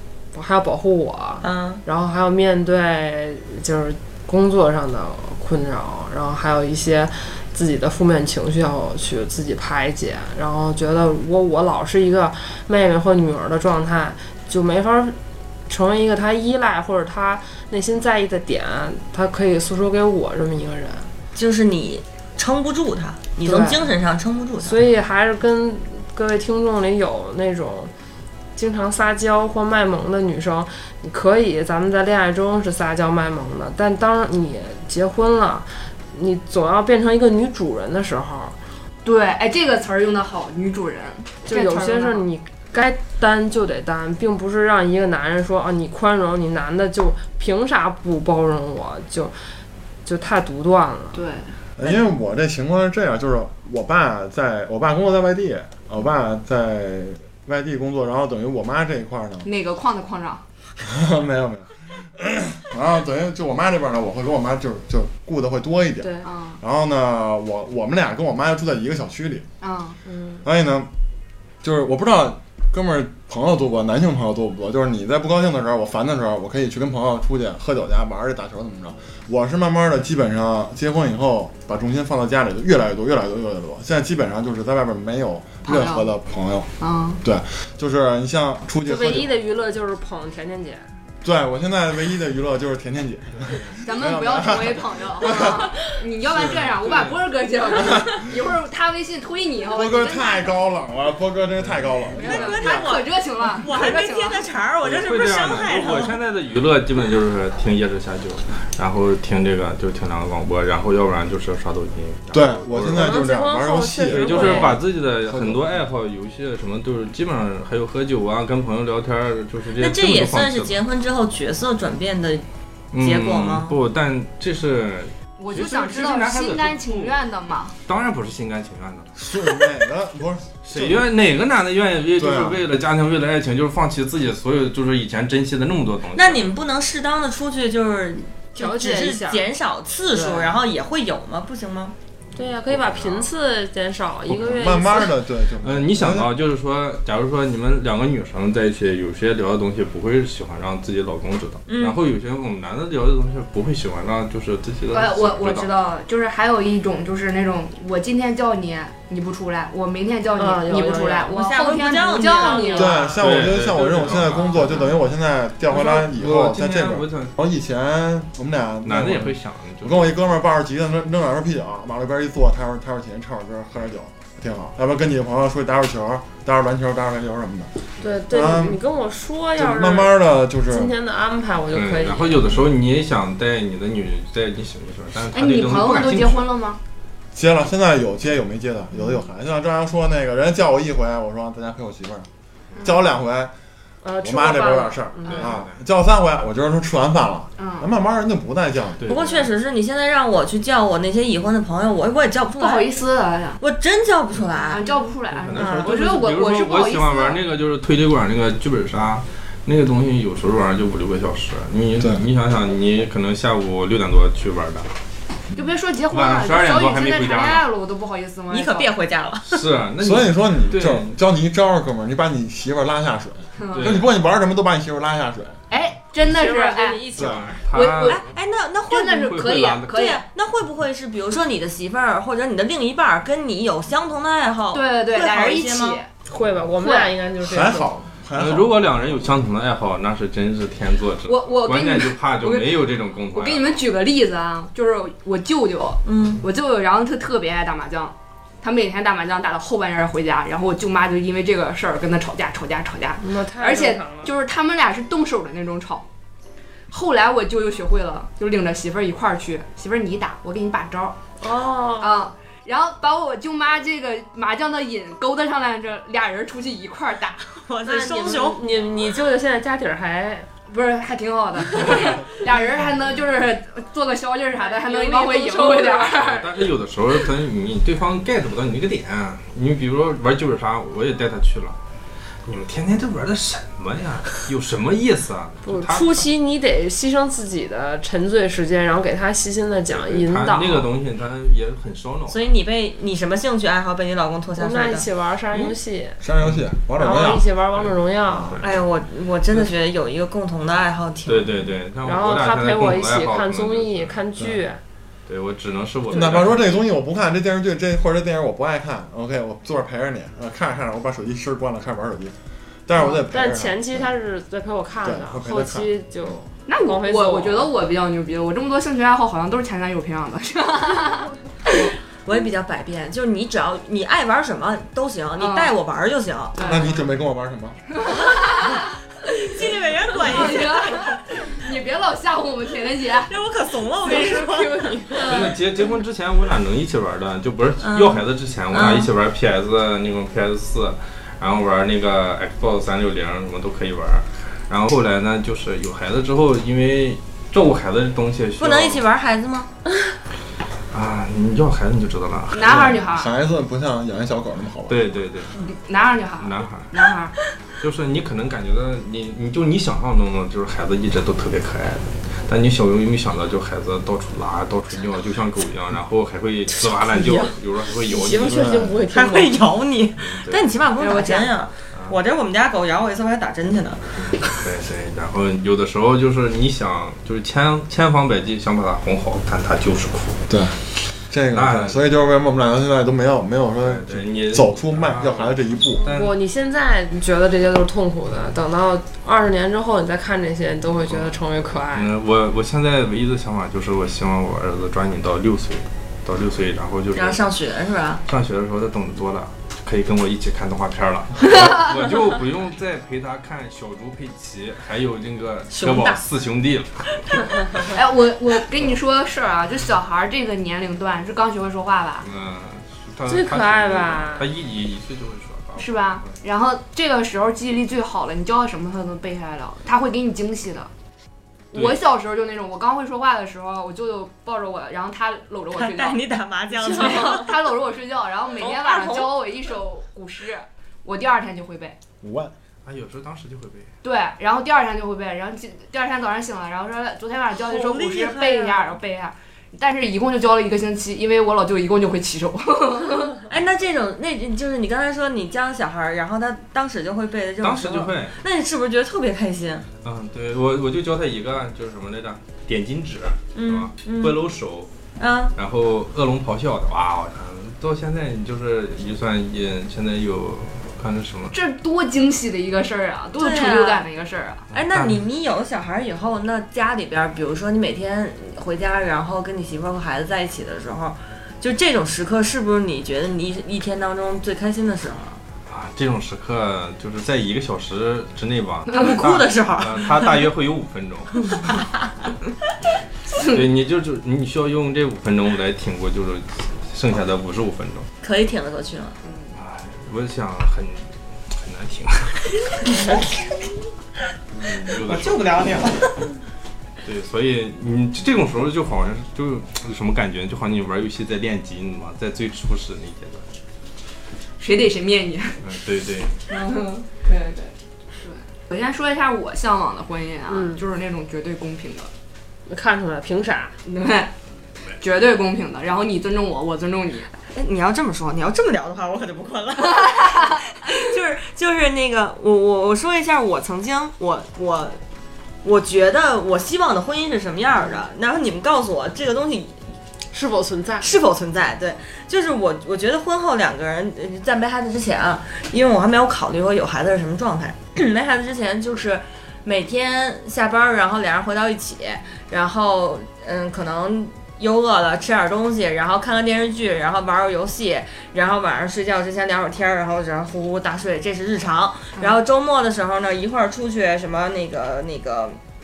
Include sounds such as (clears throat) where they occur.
我还要保护我，嗯，然后还要面对就是工作上的困扰，然后还有一些自己的负面情绪要去自己排解，然后觉得如果我老是一个妹妹或女儿的状态，就没法成为一个她依赖或者她内心在意的点，她可以诉说给我这么一个人。就是你撑不住他，你对从精神上撑不住他。所以还是跟各位听众里有那种经常撒娇或卖萌的女生，你可以，咱们在恋爱中是撒娇卖萌的，但当你结婚了，你总要变成一个女主人的时候，对，哎，这个词儿用的好，女主人。就这词儿有些事用得儿好你该担就得担，并不是让一个男人说啊你宽容，你男的就凭啥不包容我，就就太独断了。对，呃因为我这情况是这样，就是我爸在我爸工作在外地，我爸在外地工作，然后等于我妈这一块儿呢， (laughs) 哪个矿的矿长？没有没有， (coughs) 然后等于就我妈这边呢，我会跟我妈就就顾的会多一点。对，啊然后呢，我我们俩跟我妈又住在一个小区里，啊，嗯，所以呢，就是我不知道哥们儿朋友多不多，男性朋友多不多。就是你在不高兴的时候，我烦的时候，我可以去跟朋友出去喝酒去啊玩儿去打球怎么着。我是慢慢的，基本上结婚以后，把重心放到家里，就越来越多，越来越多，越来越多。现在基本上就是在外边没有任何的朋友，嗯，对，就是你像出去就喝唯酒一，的娱乐就是捧甜甜姐。对我现在唯一的娱乐就是甜甜姐。咱们不要成为朋友，好吗？你要不然这样，我把波儿哥介绍给你，一会儿他微信推你以后，哦波哥太高冷了，波哥真是太高冷了。没有，没有他可热情了，我可还热没情接了。他茬儿，我这是会不是这样伤的害他我了？现在的娱乐基本就是听椰子下酒，然后听这个就听两个广播，然后要不然就是刷抖音。对然后我现在就是这样玩儿游戏，可能对，结婚后确实就会是把自己的很多爱好、游戏啊什么，都是基本上还有喝酒啊，跟朋友聊天儿，就是这些。那这也算是结结婚之后角色转变的结果吗嗯不，但这是我就想知道心甘情愿的嘛，当然不是心甘情愿的。是哪个不是？谁愿哪个男的愿意为就对是啊为了家庭、为了爱情，就是放弃自己所有就是以前珍惜的那么多东西？那你们不能适当的出去就是调只节一是下减少次数，对然后也会有吗？不行吗？对呀、可以把频次减少，一个月一次慢慢的，对，就呃，你想到就是说，假如说你们两个女生在一起，有些聊的东西不会喜欢让自己老公知道，嗯然后有些我们男的聊的东西不会喜欢让就是自己的我呃我我媳妇知知道。道了，就是还有一种就是那种我今天叫你你不出来，我明天叫啊你有你不出来，有我有下后回天不叫不你叫了你对对，像我觉得像我这种现在工作，就等于我现在调回来以后，我今在这天边。我想然后以前我们俩男的也会，想，就我跟我一哥们儿抱着吉他扔扔两瓶啤酒，马路边一坐，弹会儿弹会儿琴，唱会儿歌，喝点酒，挺好。要不然跟几个朋友出去打会儿球，打会儿篮球，打会儿排球什么的。对对，嗯你跟我说就要是慢慢的就是今天的安排，我就可对，以。嗯然后有的时候你也想带你的女带你喜欢的女生，但是哎，她对你这东朋西不友感都兴结趣。婚了吗？接了，现在有接有没接的，有的有孩子。像张扬说那个，人家叫我一回，我说在家陪我媳妇儿；叫我两回，呃，我嗯吃妈过这边饭有了点事儿嗯对啊；叫我三回，我就是说吃完饭了。那嗯，慢慢人就不再叫了。对不过确实是你现在让我去叫我那些已婚的朋友，我我也叫不出不好来，意思啊，我真叫不出啊来。叫不出来啊很嗯多时候我觉得我就是比如说我是不好意喜思欢玩那个就是推理馆那个剧本杀，那个东西有时候玩就五六个小时。你对你想想，你可能下午六点多去玩的，就别说结婚了，晚就小上12点雨多还现没在回谈家恋呢爱了，我都不好意思吗？你可别回家了， (laughs) 是，啊那你所 (laughs) 以说你对就教你一招儿，哥们儿，你把你媳妇儿拉下水。嗯就你不管你玩什么，都把你媳妇拉下水。哎，真的媳是妇儿跟哎，你一起 (laughs) 玩。啊他我哎哎，那那会真不的是会可以啊会拉的可对以，呀，那会不会是比如说你的媳妇儿或者你的另一半儿跟你有相同的爱好？对对对，会俩好人一一起些吗会吧？我们俩应该就是这样。还，好，还呃，好。如果两人有相同的爱好，那是真是天作之我我给关你键们就怕就我给没有这种共同我爱给你好。们举个例子啊，就是我舅舅，嗯，我舅舅然后他特别爱打麻将，他每天打麻将打到后半夜回家，然后我舅妈就因为这个事儿跟他吵架吵架吵架，那太而正且常了。就是他们俩是动手的那种吵。后来我舅舅学会了，就领着媳妇儿一块儿去，媳妇儿你打，我给你把招儿哦，啊、然后把我舅妈这个麻将的瘾勾搭上来，这俩人出去一块儿打，我那在你双们雄。，你你舅舅现在家底儿还不是还挺好的，俩人还能就是做个宵夜啥的，还能往回赢有一回个点兜儿。啊但是有的时候，咱你对方 get 不到你那个点，你比如说玩剧本杀，我也带他去了，你们天天这玩的什么呀？有什么意思啊？不就他初期，你得牺牲自己的沉醉时间，然后给他细心的讲引他导。那个东西，他也很烧脑。所以你被你什么兴趣爱好被你老公拖我下们水俩一的？起玩杀人游戏，杀人游戏、王者然荣后一耀，起玩王者荣耀， (laughs) 哎呀，我我真的觉得有一个共同的爱好挺对对对，像然后我俩他现在陪共我同一起爱好看可能综就是艺、看剧，对我只能是我就哪怕说这个东西我不看，这电视剧这或者这电影我不爱看，OK，我坐这儿陪着你，呃，看着看着我把手机声儿关了，开始玩手机，但是我得陪着他。但前期他是在陪我看对的，会陪他后期就 (laughs) 那我光辉自我我我觉得我比较牛逼，我这么多兴趣爱好好像都是前男友培 (laughs) 养的，我也比较百变，就是你只要你爱玩什么都行，你嗯带我玩儿 (laughs) 就行。那你准备跟我玩什么？心理委员管一 (laughs) 下， (laughs) 你别老吓唬我们甜甜姐。这我可怂了，我跟你说。真的结结婚之前，我俩能一起玩的，就不是嗯要孩子之前，我俩嗯一起玩 PS 那种 PS 四，然后玩那个 Xbox 三六零什么都可以玩。然后后来呢，就是有孩子之后，因为照顾孩子的东西需要不能一起玩孩子吗？啊，你要孩子你就知道了。男孩儿女孩儿？孩子不像养一小狗那么好玩。对对对，男孩儿女孩儿？男孩儿男孩儿。 (laughs) 就是你可能感觉到你你就你想象中的就是孩子一直都特别可爱的，但你小时候有没有想到，就孩子到处拉到处尿，就像狗一样，然后还会呲哇乱叫，有时候还会咬媳妇你。确实不会听还我会咬你，对但你起码不用哎打我针呀。嗯我这我们家狗咬我一次，我还打针去呢。对对，然后有的时候就是你想，就是千千方百计想把它哄好，但它就是哭。对，这那个，所以就是为什么我们俩到现在都没有没有说对你走出卖要孩子这一步。但不，你现在觉得这些都是痛苦的，等到二十年之后，你再看这些，你都会觉得成为可爱。嗯，我我现在唯一的想法就是，我希望我儿子抓紧到六岁，到六岁，然后就是然后上学是吧？上学的时候，他懂得多了，可以跟我一起看动画片 (laughs) 了，我我就不用再陪他看小猪佩奇，还有那个车熊宝大四兄弟了。 (laughs) 哎，我我跟你说个事儿啊，就小孩儿这个年龄段是刚学会说话吧，嗯，他最可爱吧他一一一岁就会说爸爸是吧？然后这个时候记忆力最好了，你教他什么他都能背下来了，他会给你惊喜的。对我小时候就那种，我刚会说话的时候，我舅舅抱着我，然后他搂着我睡觉带，你打麻 (laughs) 将去。 (laughs) 他搂着我睡觉，然后每天晚上教我一首古诗，我第二天就会背。五万，啊，有时候当时就会被对，然后第二天就会背，然后今第二天早上醒了，然后说昨天晚上教的这首古诗好厉害背一啊下，然后背一下，但是一共就教了一个星期，因为我老舅一共就会七首。哎，那这种那就是你刚才说你教小孩儿，然后他当时就会背的这种，当时就。会。那你是不是觉得特别开心？嗯，对我我就教他一个，就是什么来着，点金指，是吧嗯？拨嗯搂手，啊，然后恶龙咆哮的，哇！我操到现在你就是也算也现在有看着什 (laughs) 么？这多惊喜的一个事儿啊，多有成就感的一个事儿啊！哎，那你你有小孩儿以后，那家里边儿，比如说你每天回家，然后跟你媳妇儿和孩子在一起的时候，就这种时刻，是不是你觉得你一一天当中最开心的时候？啊，这种时刻就是在一个小时之内吧，他不哭的时候，呃，它大约会有五分钟。对，你就是你需要用这五分钟来挺过，就是剩下的五十五分钟。可以挺得过去吗？哎，我想很很难挺。 (laughs) 嗯，有的时候不了你了。 (laughs) 对，所以你这种时候就好像是就有什么感觉，就好像你玩游戏在练级，你知道吗？在最初始那阶段。谁逮谁灭你。嗯，对对，对对对，我先说一下我向往的婚姻啊，嗯就是那种绝对公平的，能看出来，凭啥？对，绝对公平的。然后你尊重我，我尊重你。哎，你要这么说，你要这么聊的话，我可就不困了。 (laughs) 就是就是那个，我我我说一下，我曾经我我我觉得我希望的婚姻是什么样儿的，然后你们告诉我这个东西是否存在？是否存在？对，就是我，我觉得婚后两个人呃在没孩子之前啊，因为我还没有考虑过有孩子是什么状态。 (clears throat) 没孩子之前就是每天下班儿，然后俩人回到一起，然后嗯，可能优饿了吃点儿东西，然后看个电视剧，然后玩儿会儿游戏，然后晚上睡觉之前聊会儿天儿，然后然后呼呼大睡，这是日常。嗯然后周末的时候呢，一块儿出去什么那个那个。